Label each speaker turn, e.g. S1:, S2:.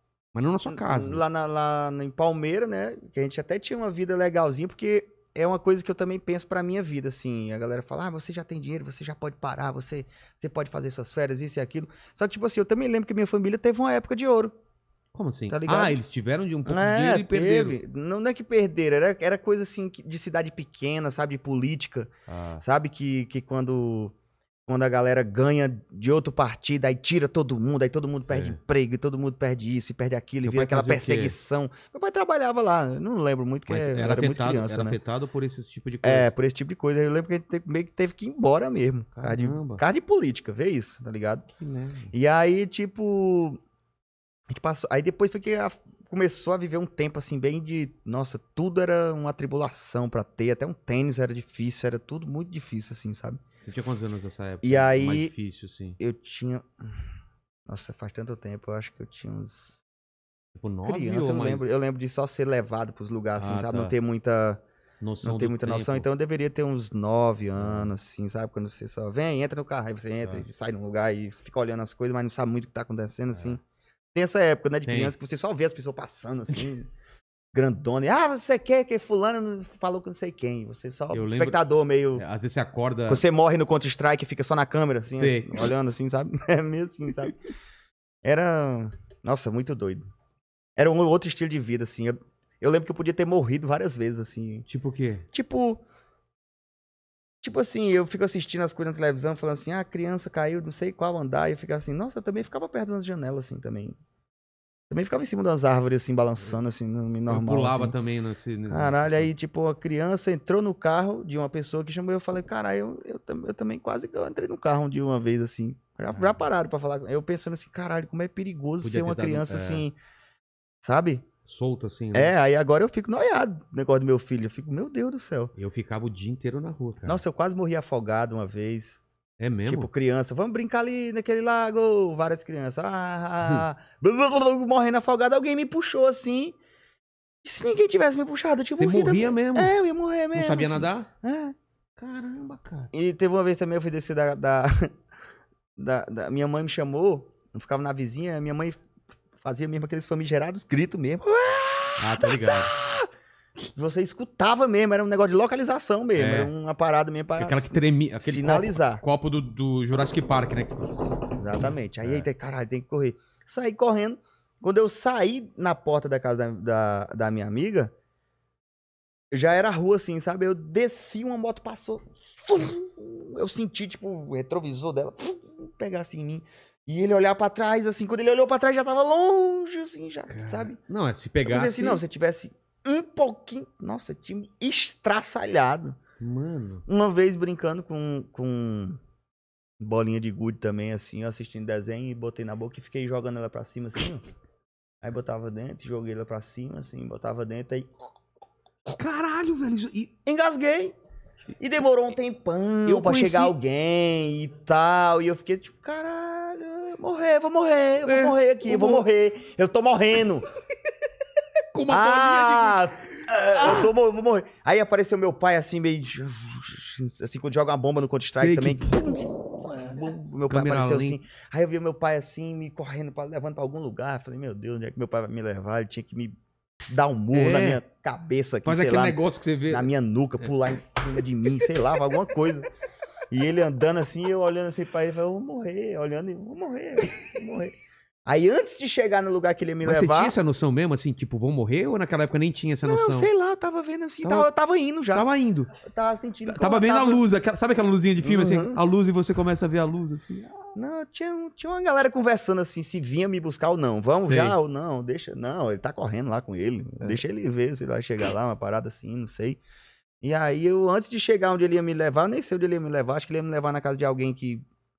S1: Mas não na sua casa.
S2: Lá, na, lá em Palmeira, né? Que a gente até tinha uma vida legalzinha, porque é uma coisa que eu também penso pra minha vida, assim. A galera fala, ah, você já tem dinheiro, você já pode parar, você, você pode fazer suas férias, isso e aquilo. Só que, tipo assim, eu também lembro que minha família teve uma época de ouro.
S1: Como assim?
S2: Tá ligado?
S1: ah, eles tiveram de um pouco de
S2: É,
S1: dinheiro e perderam.
S2: teve. Não, não é que perderam, era, era coisa assim de cidade pequena, sabe? De política.
S1: Ah,
S2: Sabe que, que quando, quando a galera ganha de outro partido, aí tira todo mundo, aí todo mundo perde
S1: Sei.
S2: emprego, e todo mundo perde isso, e perde aquilo,
S1: Seu
S2: e vira aquela perseguição. Meu pai trabalhava lá, não lembro muito, porque
S1: era,
S2: era, muito
S1: afetado,
S2: criança,
S1: era
S2: né?
S1: afetado por esse tipo de coisa.
S2: É, por esse tipo de coisa. Eu lembro que a gente teve- meio que teve que ir embora mesmo. por causa de-
S1: Caramba.
S2: causa de política, vê isso, tá ligado?
S1: Que merda.
S2: E aí, tipo. A gente passou. Aí depois foi que a- começou a viver um tempo assim, bem de. Nossa, tudo era uma tribulação pra ter. Até um tênis era difícil, era tudo muito difícil, assim, sabe?
S1: Você tinha quantos anos nessa época?
S2: E aí-
S1: Mais difícil, sim.
S2: Eu tinha. Nossa, faz tanto tempo, eu acho que eu tinha uns.
S1: Tipo, nove
S2: Criança, eu
S1: mais
S2: lembro. Eu lembro de só ser levado pros lugares, assim,
S1: Ah,
S2: sabe?
S1: tá.
S2: Não ter muita.
S1: noção
S2: Não ter
S1: do
S2: muita noção.
S1: tempo. Ah.
S2: Então eu deveria ter uns nove anos, assim, sabe? Quando você só vem, entra no carro, aí você entra,
S1: Tá.
S2: e sai num lugar e fica olhando as coisas, mas não sabe muito o que tá acontecendo, assim. Tem essa época, né, de.
S1: Tem.
S2: criança, que você só vê as pessoas passando, assim, grandona. E, ah, você quer que fulano falou com não sei quem. Você só
S1: Eu lembro-
S2: espectador meio...
S1: É, Às vezes você acorda.
S2: Você morre no Counter-Strike e fica só na câmera, assim,
S1: Sei.
S2: olhando assim, sabe? É mesmo assim, sabe? Era... Nossa, muito doido. Era um outro estilo de vida, assim. Eu, eu lembro que eu podia ter morrido várias vezes, assim.
S1: Tipo o quê?
S2: Tipo. Tipo assim, eu fico assistindo as coisas na televisão falando assim, ah, a criança caiu, não sei qual andar, e eu fico assim, nossa, eu também ficava perto das janelas, assim, também. Também ficava em cima das árvores, assim, balançando, assim, no normal.
S1: eu pulava
S2: assim.
S1: também nesse.
S2: Caralho, aí, tipo, a criança entrou no carro de uma pessoa que chamou e eu falei, caralho, eu, eu, eu também quase eu entrei no carro de uma vez, assim. Já, já pararam pra falar. Eu pensando assim, caralho, como é perigoso
S1: Podia
S2: ser uma
S1: dado-
S2: criança
S1: é.
S2: assim, sabe?
S1: Solto assim, né?
S2: É, aí agora eu fico noiado no negócio do meu filho. Eu fico, meu Deus do céu.
S1: Eu ficava o dia inteiro na rua, cara.
S2: Nossa, eu quase morri afogado uma vez.
S1: É mesmo?
S2: Tipo, criança, vamos brincar ali naquele lago. Várias crianças. Ah, ah, ah. Blá, morrendo afogado. Alguém me puxou assim. E se ninguém tivesse me puxado, eu tinha
S1: Você
S2: morrido.
S1: morria mesmo?
S2: É, eu ia morrer mesmo.
S1: não sabia
S2: assim.
S1: nadar?
S2: É.
S1: Caramba, cara.
S2: E teve uma vez também, eu fui descer da, da, da- da- Minha mãe me chamou, eu ficava na vizinha, minha mãe fazia mesmo aqueles famigerados gritos mesmo.
S1: Ah, tá ligado.
S2: Você escutava mesmo, era um negócio de localização mesmo,
S1: É.
S2: era uma parada mesmo pra
S1: Aquela que tremia. Aquele
S2: sinalizar.
S1: Copo, copo do, do Jurassic Park, né?
S2: Exatamente. Aí,
S1: É.
S2: eita, caralho, tem que correr. Saí correndo. Quando eu saí na porta da casa da, da, da minha amiga, já era rua assim, sabe? Eu desci, uma moto passou. Eu senti, tipo, o retrovisor dela pegasse em mim. E ele olhar pra trás, assim, quando ele olhou pra trás, já tava longe, assim, já, sabe?
S1: Não, é se pegasse...
S2: assim, não, se eu tivesse um pouquinho. Nossa, tinha me estraçalhado.
S1: Mano...
S2: Uma vez brincando com, com bolinha de gude também, assim, eu assistindo desenho e botei na boca e fiquei jogando ela pra cima, assim, ó. Aí botava dentro, joguei ela pra cima, assim, botava dentro, aí
S1: Caralho, velho. E...
S2: engasguei. E demorou um tempão
S1: Eu
S2: pra
S1: conheci-
S2: chegar alguém e tal. E eu fiquei tipo, caralho, morrer, vou morrer, eu vou
S1: É,
S2: morrer aqui,
S1: eu
S2: vou
S1: vou-
S2: morrer. Eu tô morrendo.
S1: Com uma bolinha de...
S2: Ah, eu tô, vou morrer. Aí apareceu meu pai assim, meio. Assim, quando joga uma bomba no Counter-Strike também.
S1: que-
S2: Meu pai
S1: Câmera
S2: apareceu assim. Aí eu vi meu pai assim, me correndo, pra, levando pra algum lugar. Falei, meu Deus, onde é que meu pai vai me levar? Ele tinha que me dar um murro
S1: É.
S2: na minha cabeça aqui,
S1: Faz
S2: sei
S1: aquele
S2: lá,
S1: negócio que você vê...
S2: na minha nuca, pular em cima de mim, sei lá, alguma coisa. E ele andando assim, eu olhando assim pra ele, falei, eu vou morrer, olhando, e vou morrer, vou morrer. Aí antes de chegar no lugar que ele ia me
S1: Mas você
S2: levar.
S1: tinha essa noção mesmo, assim, tipo, vou morrer? Ou naquela época nem tinha essa noção?
S2: Não, sei lá, eu tava vendo assim,
S1: Tava-
S2: tava, eu tava indo já.
S1: Tava indo.
S2: Eu tava sentindo.
S1: Tava
S2: eu
S1: vendo a
S2: tava-
S1: luz, aquela- sabe aquela luzinha de filme, assim?
S2: Uhum.
S1: A luz e você começa a ver a luz, assim.
S2: Não, tinha, tinha uma galera conversando assim, se vinha me buscar ou não. Vamos
S1: Sei.
S2: já ou não? Deixa. Não, ele tá correndo lá com ele.
S1: É.
S2: Deixa ele ver se ele vai chegar lá, uma parada assim, não sei. E aí eu, antes de chegar onde ele ia me levar, eu nem sei onde ele ia me levar. Acho que ele ia me levar na casa de alguém que,